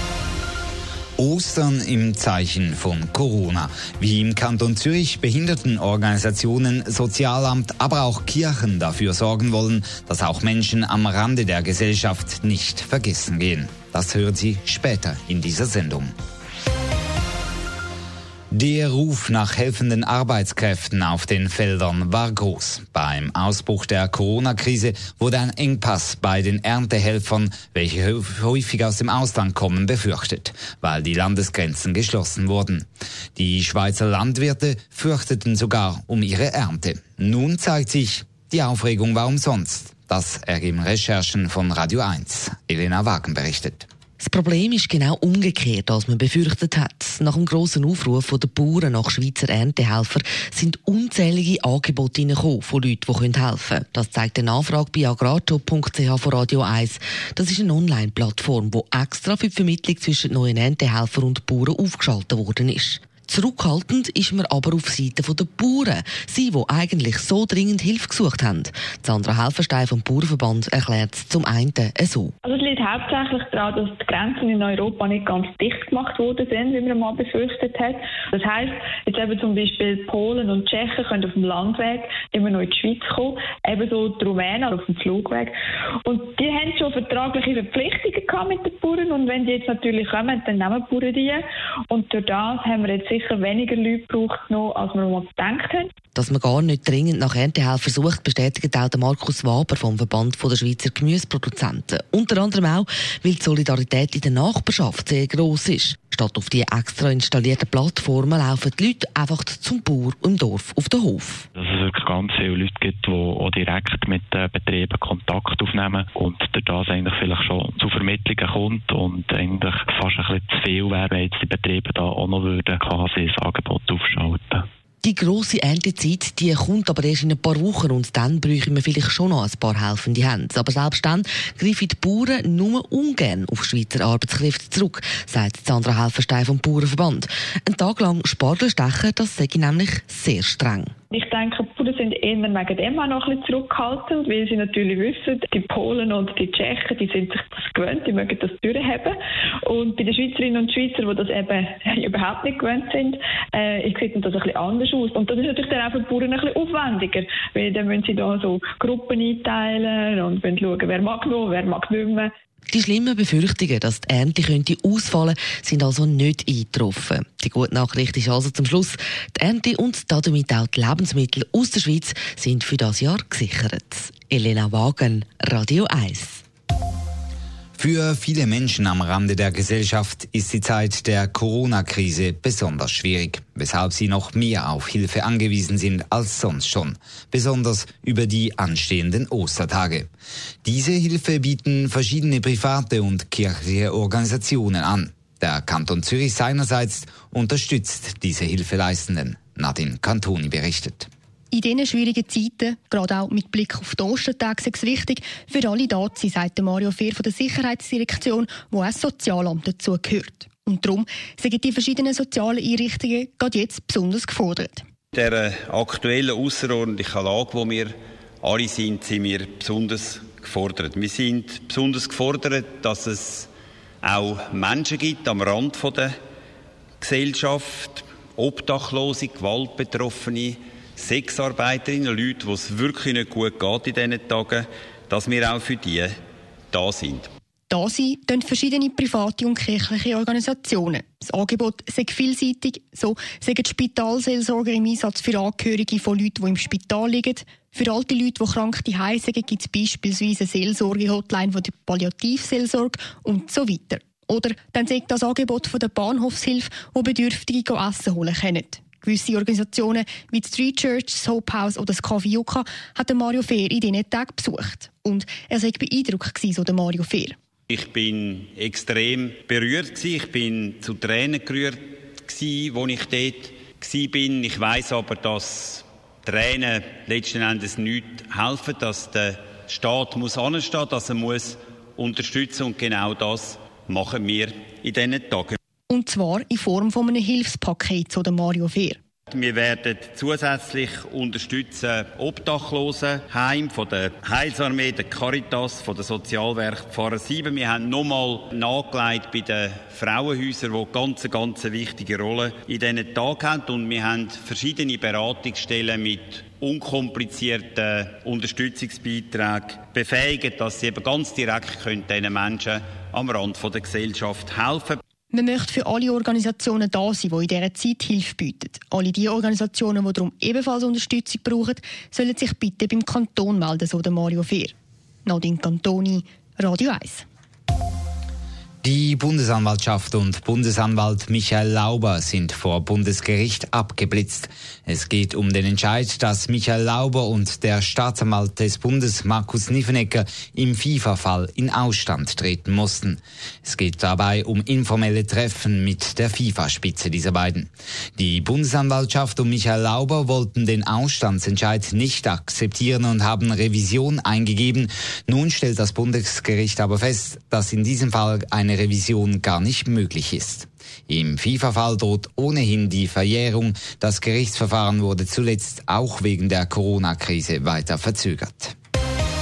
Ostern im Zeichen von Corona. Wie im Kanton Zürich Behindertenorganisationen, Sozialamt, aber auch Kirchen dafür sorgen wollen, dass auch Menschen am Rande der Gesellschaft nicht vergessen gehen. Das hören Sie später in dieser Sendung. Der Ruf nach helfenden Arbeitskräften auf den Feldern war groß. Beim Ausbruch der Corona-Krise wurde ein Engpass bei den Erntehelfern, welche häufig aus dem Ausland kommen, befürchtet, weil die Landesgrenzen geschlossen wurden. Die Schweizer Landwirte fürchteten sogar um ihre Ernte. Nun zeigt sich, die Aufregung war umsonst. Das ergeben Recherchen von Radio 1. Elena Wagen berichtet. Das Problem ist genau umgekehrt, als man befürchtet hat. Nach dem grossen Aufruf der Bauern nach Schweizer Erntehelfer sind unzählige Angebote von Leuten, die helfen können. Das zeigt eine Nachfrage bei agrarjob.ch von Radio 1. Das ist eine Online-Plattform, die extra für die Vermittlung zwischen neuen Erntehelfern und Bauern aufgeschaltet worden ist. Zurückhaltend ist man aber auf Seite der Bauern, sie, die eigentlich so dringend Hilfe gesucht haben. Sandra Helferstein vom Bauernverband erklärt es zum einen so. Also es liegt hauptsächlich daran, dass die Grenzen in Europa nicht ganz dicht gemacht worden sind, wie man mal befürchtet hat. Das heisst, jetzt eben zum Beispiel Polen und Tschechen können auf dem Landweg immer noch in die Schweiz kommen, ebenso die Rumänen auf dem Flugweg. Und die haben schon vertragliche Verpflichtungen gehabt mit den Bauern und wenn die jetzt natürlich kommen, dann nehmen die Bauern die. Und durch das haben wir jetzt sicher weniger Leute braucht noch, als wir mal gedacht haben. Dass man gar nicht dringend nach Erntehelfer sucht, bestätigt auch Markus Waber vom Verband der Schweizer Gemüseproduzenten. Unter anderem auch, weil die Solidarität in der Nachbarschaft sehr gross ist. Statt auf die extra installierten Plattformen laufen die Leute einfach zum Bauer im Dorf auf den Hof. Dass es wirklich ganz viele Leute gibt, die auch direkt mit den Betrieben Kontakt aufnehmen und durch das eigentlich vielleicht schon zu Vermittlungen kommt und eigentlich fast ein bisschen zu viel wäre, wenn jetzt die Betriebe da auch noch würden quasi das Angebot aufschalten die grosse Erntezeit, die kommt aber erst in ein paar Wochen und dann bräuchten wir vielleicht schon noch ein paar helfende Hände. Aber selbst dann greifen die Bauern nur ungern auf Schweizer Arbeitskräfte zurück, sagt Sandra Helferstein vom Bauernverband. Ein Tag lang Spargel stechen, das sage ich nämlich sehr streng. Ich denke, die Bauern sind eher wegen dem auch noch ein bisschen zurückhaltend, weil sie natürlich wissen, die Polen und die Tschechen, die sind sich das gewöhnt, die mögen das durchhaben. Und bei den Schweizerinnen und Schweizern, die das eben überhaupt nicht gewöhnt sind, äh, sieht das ein bisschen anders aus. Und das ist natürlich dann auch für die Bauern ein bisschen aufwendiger, weil dann müssen sie da so Gruppen einteilen und müssen schauen, wer mag noch, wer mag nicht mehr. Die schlimmen Befürchtungen, dass die Ernte könnte ausfallen sind also nicht eingetroffen. Die gute Nachricht ist also zum Schluss, die Ernte und damit auch die Lebensmittel aus der Schweiz sind für das Jahr gesichert. Elena Wagen, Radio 1. Für viele Menschen am Rande der Gesellschaft ist die Zeit der Corona-Krise besonders schwierig, weshalb sie noch mehr auf Hilfe angewiesen sind als sonst schon, besonders über die anstehenden Ostertage. Diese Hilfe bieten verschiedene private und kirchliche Organisationen an. Der Kanton Zürich seinerseits unterstützt diese Hilfeleistenden. Nadine Cantoni berichtet. In diesen schwierigen Zeiten, gerade auch mit Blick auf die Ostertage, ist es wichtig, für alle da zu sein, sagt Mario Fehr von der Sicherheitsdirektion, wo auch das Sozialamt dazugehört. Und darum sind die verschiedenen sozialen Einrichtungen gerade jetzt besonders gefordert. In der aktuellen außerordentlichen Lage, wo wir alle sind, sind wir besonders gefordert. Wir sind besonders gefordert, dass es auch Menschen gibt am Rand der Gesellschaft, Obdachlose, Gewaltbetroffene, Sexarbeiterinnen, Leute, wo es wirklich nicht gut geht in diesen Tagen, dass wir auch für die da sind. Da sind verschiedene private und kirchliche Organisationen. Das Angebot ist vielseitig. So sagen Spitalseelsorger im Einsatz für Angehörige von Leuten, die im Spital liegen. Für alte Leute, die krank daheim sind, gibt es beispielsweise eine Seelsorge-Hotline von der Palliativseelsorge und so weiter. Oder dann sagt das Angebot von der Bahnhofshilfe, wo Bedürftige Essen holen können. Gewisse Organisationen wie die Street Church, das Hope House oder das Kaffee Yucca hat Mario Fehr in diesen Tagen besucht. Und er sei beeindruckt so der Mario Fehr. Ich bin extrem berührt. Ich bin zu Tränen gerührt wo ich dort bin. Ich weiß aber, dass Tränen letzten Endes nichts helfen, dass der Staat muss anstehen, dass er muss unterstützen und genau das machen wir in diesen Tagen. Und zwar in Form von einem Hilfspaket zu Mario Fehr. Wir werden zusätzlich unterstützen Obdachlose von der Heilsarmee, der Caritas, von der Sozialwerk Pfarrer 7. Wir haben nochmal nachgelegt bei den Frauenhäusern, die ganz, ganz wichtige Rolle in diesen Tagen haben. Und wir haben verschiedene Beratungsstellen mit unkomplizierten Unterstützungsbeiträgen befähigt, dass sie eben ganz direkt können diesen Menschen am Rand der Gesellschaft helfen man möchte für alle Organisationen da sein, die in dieser Zeit Hilfe bieten. Alle die Organisationen, die darum ebenfalls Unterstützung brauchen, sollen sich bitte beim Kanton melden, so der Mario Fehr. Nadine Cantoni, Radio 1. Die Bundesanwaltschaft und Bundesanwalt Michael Lauber sind vor Bundesgericht abgeblitzt. Es geht um den Entscheid, dass Michael Lauber und der Staatsanwalt des Bundes Markus Niffenegger im FIFA-Fall in Ausstand treten mussten. Es geht dabei um informelle Treffen mit der FIFA-Spitze dieser beiden. Die Bundesanwaltschaft und Michael Lauber wollten den Ausstandsentscheid nicht akzeptieren und haben Revision eingegeben. Nun stellt das Bundesgericht aber fest, dass in diesem Fall eine eine Revision gar nicht möglich ist. Im FIFA-Fall droht ohnehin die Verjährung. Das Gerichtsverfahren wurde zuletzt auch wegen der Corona-Krise weiter verzögert.